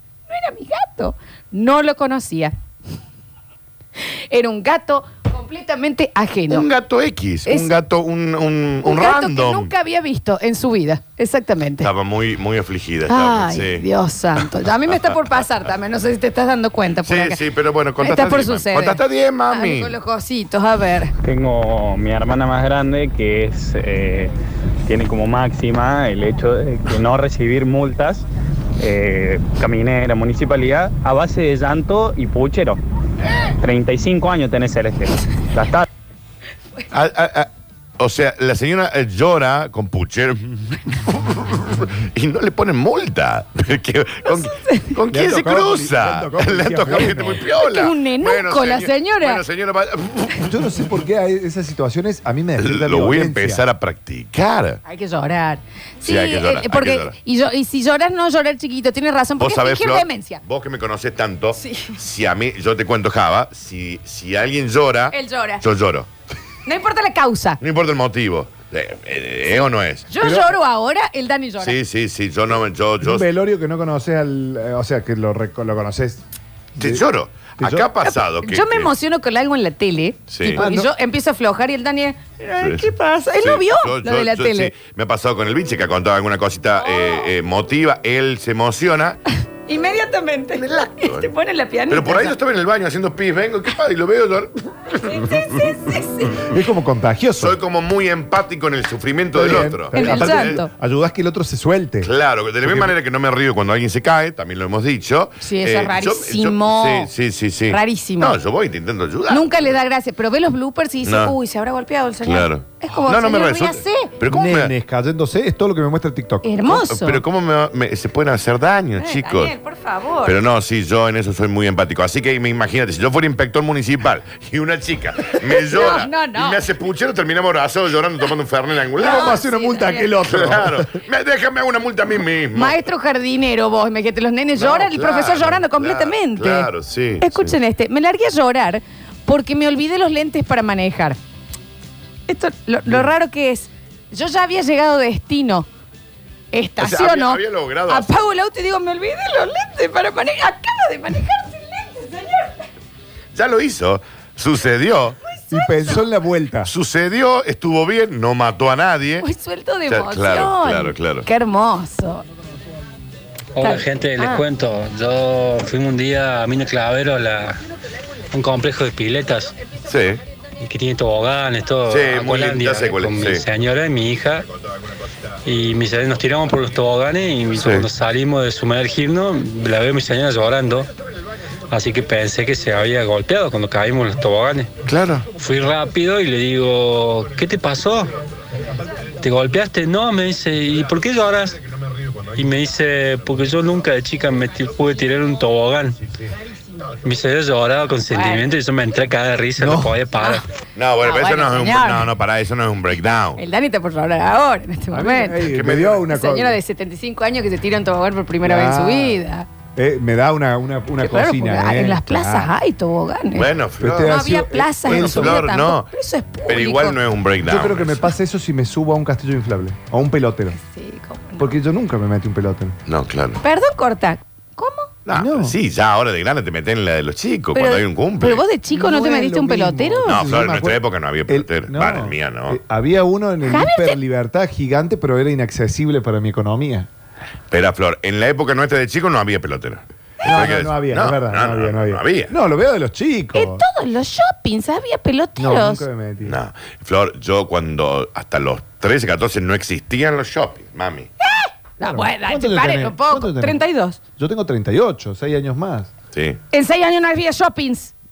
No era mi gato. No lo conocía. Era un gato completamente ajeno. Un gato X, Es- un gato, un, un, un Un gato que random. nunca había visto en su vida. Exactamente. Estaba muy, muy afligida. estaba, Ay, sí. Dios santo. A mí me está por pasar también. No sé si te estás dando cuenta. Por Sí, acá. sí, pero bueno, contaste Está por diez, mami. suceder. Contaste diez, mami. Ay, con los cositos, a ver. Tengo mi hermana más grande que es eh, tiene como máxima el hecho de que no recibir multas. Eh, caminé en la municipalidad a base de llanto y puchero. 35 años tenés Celeste. Ya está. Ah, ah, ah. O sea, la señora eh, llora con puchero y no le ponen multa. Porque, ¿Con, con Le quién ha se tocado cruza? poli- Le le ha ha tocado tocado gente muy piola. Es que un nenuco la señor- señora. Bueno, señora, va- Yo no sé por qué hay esas situaciones a mí me despiertan lo voy a violencia. empezar a practicar. Hay que llorar. Sí, Sí, hay que llorar, eh, hay porque que llorar. Y, yo- y si lloras, no llorar chiquito. Tienes razón, Vos porque sabés, es fingir Flor, demencia. vos que me conoces tanto, si a mí, yo te cuento, Java, si, si alguien llora, Él llora. yo lloro. No importa la causa. No importa el motivo. Eh, eh, ¿Es o no es? Yo lloro ahora, el Dani llora. Sí, sí, sí, yo no, yo, Es un yo, velorio que no conoces al. eh, o sea, que lo, reco- lo conoces. te de- lloro. Acá te ha lloro. pasado que... yo me que- emociono con algo en la tele. Sí. tipo, Ah, y no. yo empiezo a aflojar y el Dani. "Ay, Sí. ¿Qué pasa? Él Sí, no vio yo- lo yo- de la yo- tele. Oh. sí. Me ha pasado con el biche que ha contado alguna cosita eh, emotiva, él se emociona, Inmediatamente. Y te pone la pianita. pero por ahí yo estaba en el baño haciendo pis, vengo, ¿qué pasa? Y lo veo llorar. Es como contagioso. Soy como muy empático en el sufrimiento Está del bien, otro. está bien. En el Aparte, llanto. Ayudás que el otro se suelte. Claro, de la misma Porque- manera que no me río cuando alguien se cae, también lo hemos dicho. Eh, Sí, eso es yo- rarísimo. yo- sí, sí, sí, sí. Rarísimo. No, yo voy, te intento ayudar. Nunca le da gracia, pero ve los bloopers y dice, No. uy, se habrá golpeado el señor. Claro. Es como, no, no me señor, resulta. ríase. Pero cómo me, Nenes cayéndose, es todo lo que me muestra el TikTok. Hermoso. pero cómo me- me- se pueden hacer daño, Eh, chicos. Daniel, por favor. Pero no, sí, yo en eso soy muy empático. Así que me imagínate, si yo fuera inspector municipal y una chica me llora no, no. y me hace puchero, terminamos abrazados llorando tomando un fernet Le angular. vamos a hacer una sí, multa a Daniel. aquel otro. Claro. Me- déjame hago una multa a mí mismo. Maestro jardinero, vos, me dijiste, los nenes No, lloran, el claro, profesor llorando claro, completamente. claro, sí, Escuchen este, me largué a llorar porque me olvidé los lentes para manejar. Esto, lo, lo raro que es, yo ya había llegado a destino. Estaciono. había- había logrado hacer- apago el auto y digo, me olvidé los lentes para manejar. Acabo de manejar sin lentes, señor. Ya lo hizo. Sucedió. Y pensó en la vuelta. Sucedió, estuvo bien, no mató a nadie. Muy suelto de Ya, emoción. claro, claro, claro. Qué hermoso. Hola Tal- gente, les Ah. cuento. Yo fuimos un día a Mina Clavero, a la, a un complejo de piletas Sí. y que tiene toboganes, todo. ah, Sí, muy lindo, Aqualandia, ya sé cuál es, Con mi sí. señora y mi hija. Y mi señora- nos tiramos por los toboganes y Sí. cuando salimos de sumergirnos, la veo a mi señora llorando. Así que pensé que se había golpeado cuando caímos en los toboganes. Claro. Fui rápido y le digo, ¿qué te pasó? ¿Te golpeaste? No, me dice, ¿y por qué lloras? Y me dice, porque yo nunca de chica me ti- pude tirar un tobogán. Me dice, yo lloraba con sentimiento y yo me entré a caer de risa, no, podía parar. No, bueno, Ah, pero bueno, eso no es un señor. no, no, para eso no es un breakdown. El Dani te por llorar ahora, en este momento. Ey, me dio una Una señora cosa. de 75 años que se tira en tobogán por primera vez en su Claro. vida. Eh, me da una, una, una Qué raro, cocina. porque eh. En las plazas Claro. hay toboganes. Bueno, Pero Flor, te no ha había sido- plazas eh, en bueno, su eso- vida Flor, tampoco. no. Pero eso es público. Pero igual no es un breakdown. Yo creo que me eso. pasa eso si me subo a un castillo inflable, a un pelotero. Sí, cómo no. Porque yo nunca me metí un pelotero. No, claro. Perdón, corta. ¿Cómo? No, No. Ah, Sí, ya ahora de grande te meten en la de los chicos cuando hay un cumple. pero vos de chico no, No te es metiste lo un mismo. pelotero. No, Flor, me en nuestra acuerdo. époco no había pelotero. Vale, el mía no. Eh, había uno en el Javier, Hiper te- Libertad gigante, pero era inaccesible para mi economía. Espera, Flor, en la época nuestra de chicos no había pelotero. Eso No, hay que no, decir. no había, es verdad, no, había, no había. No había. No, lo veo de los chicos. En todos los shoppings había No, peloteros. nunca me metí. No. Flor, yo cuando hasta los 13, 14 no existían los shopping, mami. No, bueno, ¿Cuánto te paren tenés? un poco. ¿Cuánto te tenés? 32. Yo tengo 38, 6 años más. Sí. En seis años no había shoppings.